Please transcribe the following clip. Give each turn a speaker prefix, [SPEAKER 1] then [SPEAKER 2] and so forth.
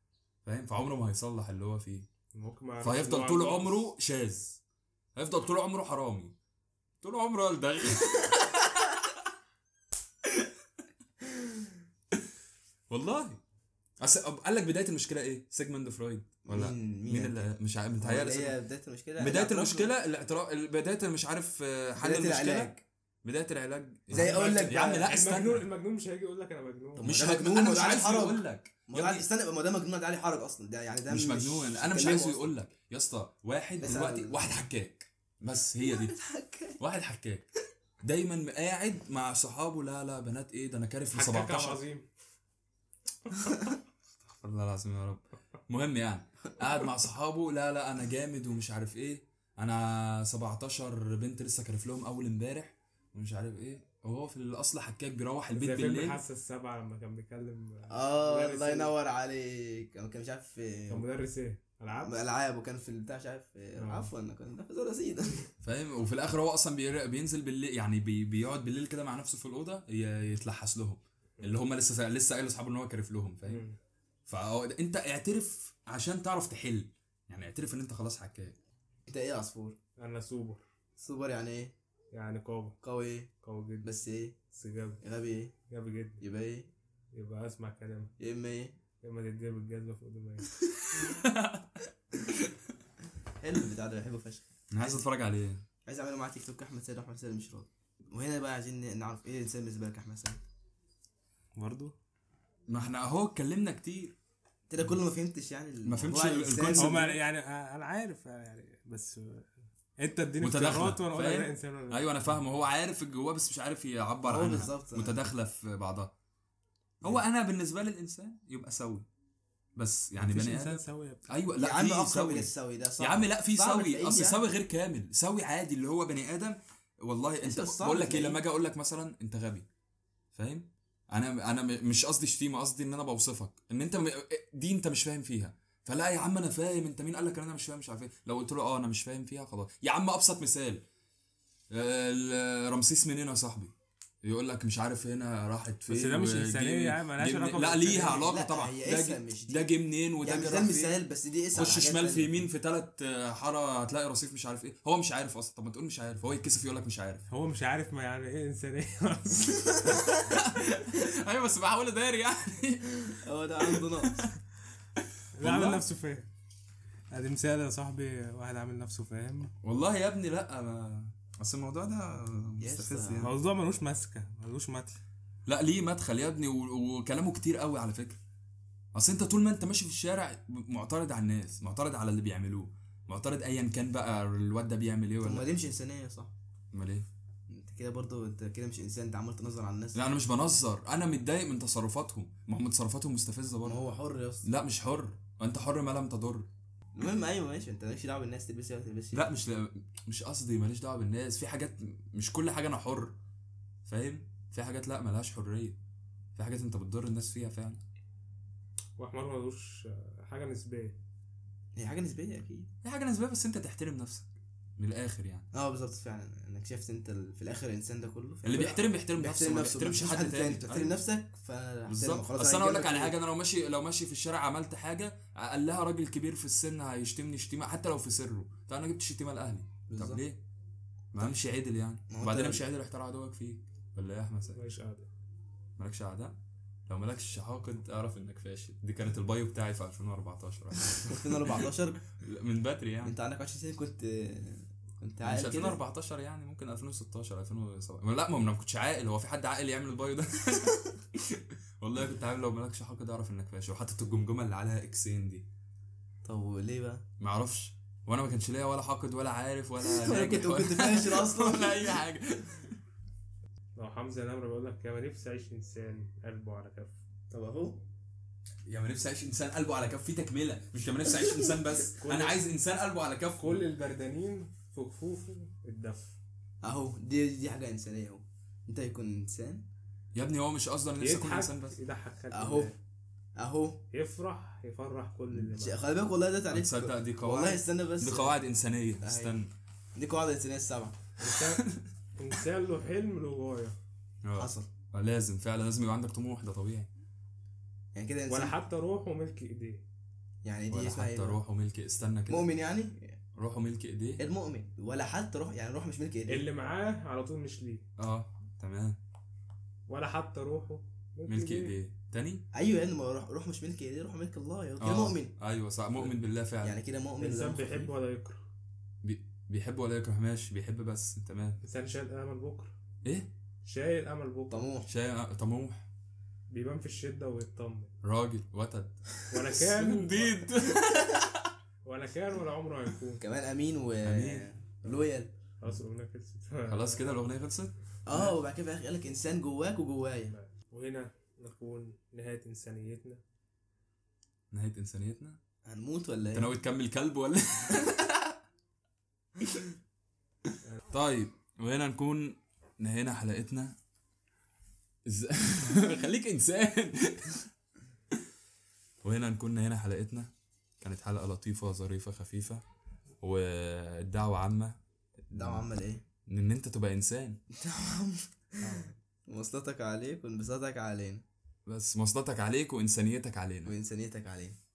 [SPEAKER 1] فاهم فعمره ما هيصلح اللي هو فيه
[SPEAKER 2] ممكن ما يعرفش إن هو
[SPEAKER 1] فهيفضل طول
[SPEAKER 2] عنده
[SPEAKER 1] عمره شاذ هيفضل طول عمره حرامي طول عمره الدغ والله أس... أب- قال لك بدايه المشكله ايه؟ سيجموند فرويد ولا
[SPEAKER 3] مين إيه؟
[SPEAKER 1] مين اللي مش عارف متهيألي
[SPEAKER 3] اللي
[SPEAKER 1] سيجموند-
[SPEAKER 3] هي بدايه المشكله
[SPEAKER 1] بدايه
[SPEAKER 3] الاعتراف-
[SPEAKER 1] المشكله الاعتراف بدايه مش عارف آه، حل
[SPEAKER 3] بداية
[SPEAKER 1] المشكله
[SPEAKER 3] العلاج.
[SPEAKER 1] بدايه العلاج يعني
[SPEAKER 3] زي اقول لك
[SPEAKER 1] يا عم
[SPEAKER 3] بقى،
[SPEAKER 1] لا
[SPEAKER 2] المجنون
[SPEAKER 1] استنى
[SPEAKER 2] المجنون مش هيجي يقول لك انا
[SPEAKER 3] طب
[SPEAKER 2] مجنون
[SPEAKER 3] ما
[SPEAKER 1] مش
[SPEAKER 3] ده
[SPEAKER 1] عارف
[SPEAKER 3] مجنون،
[SPEAKER 1] انا
[SPEAKER 3] ما
[SPEAKER 1] مش
[SPEAKER 3] ده
[SPEAKER 1] عارف
[SPEAKER 3] حرج.
[SPEAKER 1] يقول لك
[SPEAKER 3] ما
[SPEAKER 1] يا
[SPEAKER 3] هو
[SPEAKER 1] ابني،
[SPEAKER 3] استنى ما ده مجنون ده عليه حرج اصلا ده يعني ده
[SPEAKER 1] مش مجنون انا مش عايزه يقول لك يا اسطى واحد
[SPEAKER 3] بس
[SPEAKER 1] دلوقتي
[SPEAKER 3] أنا-
[SPEAKER 1] واحد حكاك بس هي دي واحد حكاك دايما قاعد مع صحابه لا لا بنات ايه ده انا كارف ل
[SPEAKER 2] حكاك
[SPEAKER 1] 17
[SPEAKER 2] عظيم
[SPEAKER 1] والله العظيم يا رب المهم يعني قاعد مع صحابه لا لا انا جامد ومش عارف ايه انا 17 بنت لسه كارف لهم اول امبارح ومش عارف ايه وهو في الاصل حكاك بيروح البيت
[SPEAKER 2] زي فيلم
[SPEAKER 1] بالليل
[SPEAKER 2] حاسه السبعه لما كان بيكلم
[SPEAKER 3] اه
[SPEAKER 2] مدرس
[SPEAKER 3] الله
[SPEAKER 2] إيه؟
[SPEAKER 3] ينور عليك أنا كان مش عارف في
[SPEAKER 2] كان مدرس ايه؟ العاب؟
[SPEAKER 3] العاب وكان في البتاع مش عارف في-
[SPEAKER 2] آه.
[SPEAKER 3] عفوا انا كنت في زور سيدة
[SPEAKER 1] فاهم وفي الاخر هو اصلا بير- بينزل بالليل يعني بي بيقعد بالليل كده مع نفسه في الاوضه ي- يتلحس لهم اللي هم لسه لسه قايل لاصحابه ان هو كارف لهم فاهم
[SPEAKER 2] مم.
[SPEAKER 1] فانت اعترف عشان تعرف تحل يعني اعترف ان انت خلاص حكاك
[SPEAKER 3] انت ايه يا عصفور
[SPEAKER 2] انا سوبر
[SPEAKER 3] سوبر يعني ايه
[SPEAKER 2] يعني قوي
[SPEAKER 3] قوي ايه
[SPEAKER 2] قوي جدا
[SPEAKER 3] بس ايه
[SPEAKER 2] بس جامد
[SPEAKER 3] غبي ايه
[SPEAKER 2] جامد جدا
[SPEAKER 3] يبقى ايه
[SPEAKER 2] يبقى اسمع كلامك
[SPEAKER 3] يا اما ايه
[SPEAKER 2] لما تديها بالجزمه فوق دماغي
[SPEAKER 3] حلو البتاع ده بحبه فشخ
[SPEAKER 1] انا عايز اتفرج عليه
[SPEAKER 3] عايز اعمله مع تيك توك احمد سيد واحمد سيد مش راضي وهنا بقى عايزين نعرف ايه الانسان بالنسبه لك يا احمد سيد
[SPEAKER 2] برضه
[SPEAKER 1] ما احنا اهو اتكلمنا كتير
[SPEAKER 3] انت كل ما فهمتش يعني
[SPEAKER 1] ما فهمتش
[SPEAKER 3] الموضوع
[SPEAKER 1] ال-
[SPEAKER 3] الإنسان.
[SPEAKER 1] الكونسبت.
[SPEAKER 2] هما يعني آه، انا عارف آه، يعني بس آه، انت اديني
[SPEAKER 1] متداخلة،
[SPEAKER 2] اختيارات وانا اقول لك
[SPEAKER 1] فاهم؟
[SPEAKER 2] ده انسان ولا لا.
[SPEAKER 1] ايوه انا فاهم هو عارف جواه بس مش عارف يعبر
[SPEAKER 3] هو
[SPEAKER 1] عنها
[SPEAKER 3] بالظبط آه.
[SPEAKER 1] متداخله في بعضها هو انا بالنسبه للانسان يبقى سوي بس يعني
[SPEAKER 2] مفيش
[SPEAKER 1] بني ادم
[SPEAKER 2] انسان سوي يا ابني.
[SPEAKER 1] ايوه
[SPEAKER 3] يا
[SPEAKER 1] لا
[SPEAKER 3] عم
[SPEAKER 1] في
[SPEAKER 3] اقرب
[SPEAKER 1] سوي
[SPEAKER 3] الى السوي ده صح
[SPEAKER 1] يا عم لا في
[SPEAKER 3] صعب
[SPEAKER 1] سوي
[SPEAKER 3] تلاقيه
[SPEAKER 1] اصل
[SPEAKER 3] يعني.
[SPEAKER 1] سوي غير كامل سوي عادي اللي هو بني ادم والله انت
[SPEAKER 3] مش صعب
[SPEAKER 1] بقول لك ايه
[SPEAKER 3] تلاقيه.
[SPEAKER 1] لما اجي اقول لك مثلا انت غبي فاهم انا انا م- مش قصدي شتيمه قصدي ان انا بوصفك ان انت م- إيه، دي انت مش فاهم فيها فلا يا عم انا فاهم انت مين قال لك إن انا مش فاهم مش عارف ايه لو قلت له اه انا مش فاهم فيها خلاص يا عم ابسط مثال آه، ال- رمسيس منين يا صاحبي يقول لك مش عارف هنا راحت فين
[SPEAKER 2] بس ده مش
[SPEAKER 1] وجي
[SPEAKER 2] انسانيه يا
[SPEAKER 1] من-
[SPEAKER 2] عم مالهاش
[SPEAKER 1] جه من-
[SPEAKER 2] علاقه
[SPEAKER 1] لا
[SPEAKER 2] بالإنسانية.
[SPEAKER 1] ليها علاقه
[SPEAKER 3] لا،
[SPEAKER 1] طبعا
[SPEAKER 3] هي
[SPEAKER 1] ده
[SPEAKER 3] اسم
[SPEAKER 1] جي-
[SPEAKER 3] مش دي.
[SPEAKER 1] ده جه منين وده
[SPEAKER 3] يعني
[SPEAKER 1] جه
[SPEAKER 3] مش ده
[SPEAKER 1] راح فين.
[SPEAKER 3] المثال بس دي اسم
[SPEAKER 1] خش
[SPEAKER 3] على حاجات
[SPEAKER 1] شمال في
[SPEAKER 3] تانية.
[SPEAKER 1] يمين في ثلاث حاره هتلاقي رصيف مش عارف ايه هو مش عارف اصلا طب ما تقول مش عارف هو يتكسف يقول لك مش عارف
[SPEAKER 2] هو مش عارف ما يعني ايه انسانيه اصلا
[SPEAKER 1] ايوه بس بحاول اداري يعني
[SPEAKER 3] هو ده عنده نقص
[SPEAKER 2] لا عامل
[SPEAKER 1] والله.
[SPEAKER 2] نفسه فاهم ادي مثال يا صاحبي واحد عامل نفسه فاهم
[SPEAKER 1] والله يا ابني لا ما اصل الموضوع ده
[SPEAKER 3] يا
[SPEAKER 1] مستفز
[SPEAKER 3] اسطى.
[SPEAKER 1] يعني
[SPEAKER 2] الموضوع ملوش ماسكه ملوش متل
[SPEAKER 1] لا ليه مدخل يا ابني و- وكلامه كتير قوي على فكره اصل انت طول ما انت ماشي في الشارع معترض على الناس معترض على اللي بيعملوه معترض ايا كان بقى الواد ده بيعمل ايه
[SPEAKER 3] طب ما
[SPEAKER 1] ولا
[SPEAKER 3] دي مش انسانيه صح
[SPEAKER 1] امال ايه
[SPEAKER 3] انت كده برضو انت كده مش انسان انت عمال تنظر على الناس
[SPEAKER 1] لا انا مش بنظر انا متضايق من تصرفاتهم ما هم تصرفاتهم مستفزه
[SPEAKER 3] ما
[SPEAKER 1] برضه
[SPEAKER 3] هو حر يا اسطى
[SPEAKER 1] لا مش حر انت حر ما لم تضر
[SPEAKER 3] المهم ايوه ماشي انت مالكش دعوه بالناس تلبس ايه ولا تلبس
[SPEAKER 1] لا مش مش قصدي ماليش دعوه بالناس في حاجات مش كل حاجه انا حر فاهم في حاجات لا ملهاش حريه في حاجات انت بتضر الناس فيها فعلا
[SPEAKER 2] واحمد ملوش حاجه نسبيه
[SPEAKER 3] هي حاجه نسبيه اكيد
[SPEAKER 1] دي حاجه نسبيه بس انت تحترم نفسك من الاخر يعني
[SPEAKER 3] اه بالظبط فعلا انا اكتشفت انت ال- في الاخر الانسان ده كله
[SPEAKER 1] اللي
[SPEAKER 3] فأنت
[SPEAKER 1] بيحترم بيحترم نفسه
[SPEAKER 3] بيحترم
[SPEAKER 1] ما
[SPEAKER 3] نفسه ما بتحترمش
[SPEAKER 1] بيحترمش حد تاني
[SPEAKER 3] بتحترم
[SPEAKER 1] أيوة.
[SPEAKER 3] نفسك فانا
[SPEAKER 1] بالظبط اصل انا اقول لك على حاجه انا لو ماشي لو ماشي في الشارع عملت حاجه قال لها راجل كبير في السن هيشتمني شتيمه حتى لو في سره طب انا جبت شتيمه لاهلي طب
[SPEAKER 3] بالظبط طيب.
[SPEAKER 1] ليه؟ ما امشي عدل يعني
[SPEAKER 3] ما هو
[SPEAKER 1] وبعدين
[SPEAKER 3] أنت-
[SPEAKER 1] امشي عدل احترم عدوك فيك ولا ايه يا احمد سعيد؟
[SPEAKER 2] ماليش قاعده
[SPEAKER 1] مالكش اعداء لو مالكش حاقد اعرف انك فاشل دي كانت البايو بتاعي في 2014
[SPEAKER 3] 2014
[SPEAKER 1] من بدري يعني
[SPEAKER 3] انت عندك 20 سنه كنت كنت
[SPEAKER 1] مش
[SPEAKER 3] عاقل كده
[SPEAKER 1] 2014 يعني ممكن 2016 2017 لا ما انا ما كنتش عاقل هو في حد عاقل يعمل البايو ده والله كنت عامل لو مالكش حاقد اعرف انك فاشل وحطيت الجمجمه اللي عليها اكسين دي
[SPEAKER 3] طب وليه بقى؟
[SPEAKER 1] ما اعرفش وانا ما كانش ليا ولا حاقد ولا عارف ولا
[SPEAKER 3] ولا
[SPEAKER 1] ناجح
[SPEAKER 3] كنت
[SPEAKER 1] ولا-
[SPEAKER 3] كنت فاشل
[SPEAKER 1] ولا
[SPEAKER 3] اصلا
[SPEAKER 1] اي حاجه
[SPEAKER 2] لو حمزه نمره بيقول لك انا نفسي اعيش انسان قلبه على كفه
[SPEAKER 3] طب اهو
[SPEAKER 1] يا ما نفسي اعيش انسان قلبه على كف في تكمله مش يا ما نفسي اعيش انسان بس
[SPEAKER 2] كل-
[SPEAKER 1] انا عايز انسان قلبه على كف
[SPEAKER 2] كل البردانين في كفوفه الدف
[SPEAKER 3] اهو دي دي حاجه انسانيه اهو انت يكون انسان
[SPEAKER 1] يا ابني هو مش قصدي انا نفسي اكون انسان بس
[SPEAKER 2] يضحك يضحك خلق
[SPEAKER 3] اهو
[SPEAKER 2] الله.
[SPEAKER 3] اهو
[SPEAKER 2] يفرح يفرح كل اللي معاه.
[SPEAKER 3] خلي بالك والله ده تعريف
[SPEAKER 1] تصدق دي
[SPEAKER 3] والله
[SPEAKER 1] قواعد
[SPEAKER 3] استنى بس
[SPEAKER 1] دي قواعد انسانيه
[SPEAKER 3] أيوة.
[SPEAKER 1] استنى
[SPEAKER 3] دي قواعد الانسانيه السبعه
[SPEAKER 2] انسان انسان له حلم له غايه
[SPEAKER 1] آه.
[SPEAKER 3] حصل
[SPEAKER 1] آه، لازم فعلا لازم يبقى عندك طموح ده طبيعي
[SPEAKER 3] يعني كده
[SPEAKER 2] ولا
[SPEAKER 3] انسان
[SPEAKER 2] حتى روحه ملك ايديه
[SPEAKER 3] يعني دي
[SPEAKER 1] ولا
[SPEAKER 3] اسمها
[SPEAKER 1] حتى
[SPEAKER 3] ايه بقى؟
[SPEAKER 1] روح وملك استنى كده
[SPEAKER 3] مؤمن إيه؟ يعني
[SPEAKER 1] روح وملك ايديه
[SPEAKER 3] المؤمن ولا حتى روح يعني روح مش ملك ايديه
[SPEAKER 2] اللي معاه على طول مش ليه
[SPEAKER 1] اه تمام
[SPEAKER 2] ولا حتى روحه
[SPEAKER 1] ملك ايديه تاني
[SPEAKER 3] ايوه يعني ما روح روح مش ملك ايديه روح ملك الله يا كده
[SPEAKER 1] اه
[SPEAKER 3] مؤمن
[SPEAKER 1] ايوه صح مؤمن بالله فعلا يعني
[SPEAKER 3] يعني كده مؤمن
[SPEAKER 2] الانسان
[SPEAKER 3] دمه خفيف.
[SPEAKER 2] بيحب ولا يكره
[SPEAKER 1] بيحب ولا يكره ماشي بيحب بس تمام
[SPEAKER 2] الانسان شايل امل بكره
[SPEAKER 1] ايه
[SPEAKER 2] شايل امل بكره
[SPEAKER 3] طموح
[SPEAKER 1] شايف آه، طموح
[SPEAKER 2] بيبان في الشده ويطمن
[SPEAKER 1] راجل وتد
[SPEAKER 2] ولا كان
[SPEAKER 1] جديد
[SPEAKER 2] ولا كان ولا عمره هيكون
[SPEAKER 3] كمان امين و
[SPEAKER 1] أمين.
[SPEAKER 3] لويال
[SPEAKER 2] خلاص الاغنيه خلصت
[SPEAKER 1] يعني خلاص كده الاغنيه خلصت
[SPEAKER 3] اه وبعد كده في الاخر قال لك انسان جواك وجوايا
[SPEAKER 2] وهنا نكون نهايه انسانيتنا
[SPEAKER 1] نهايه انسانيتنا
[SPEAKER 3] هنموت ولا
[SPEAKER 1] انت
[SPEAKER 3] ايه؟
[SPEAKER 1] ناوي تكمل كلب ولا إيه؟ طيب وهنا نكون نهينا حلقتنا إز- خليك انسان وهنا نكون نهينا حلقتنا كانت حلقه لطيفه ظريفه خفيفه والدعوه عامه
[SPEAKER 3] دعوة عمل ايه؟
[SPEAKER 1] ان انت تبقى انسان
[SPEAKER 3] مواصلاتك عليك وانبساطك علينا
[SPEAKER 1] بس مصلتك عليك وانسانيتك علينا
[SPEAKER 3] وانسانيتك علينا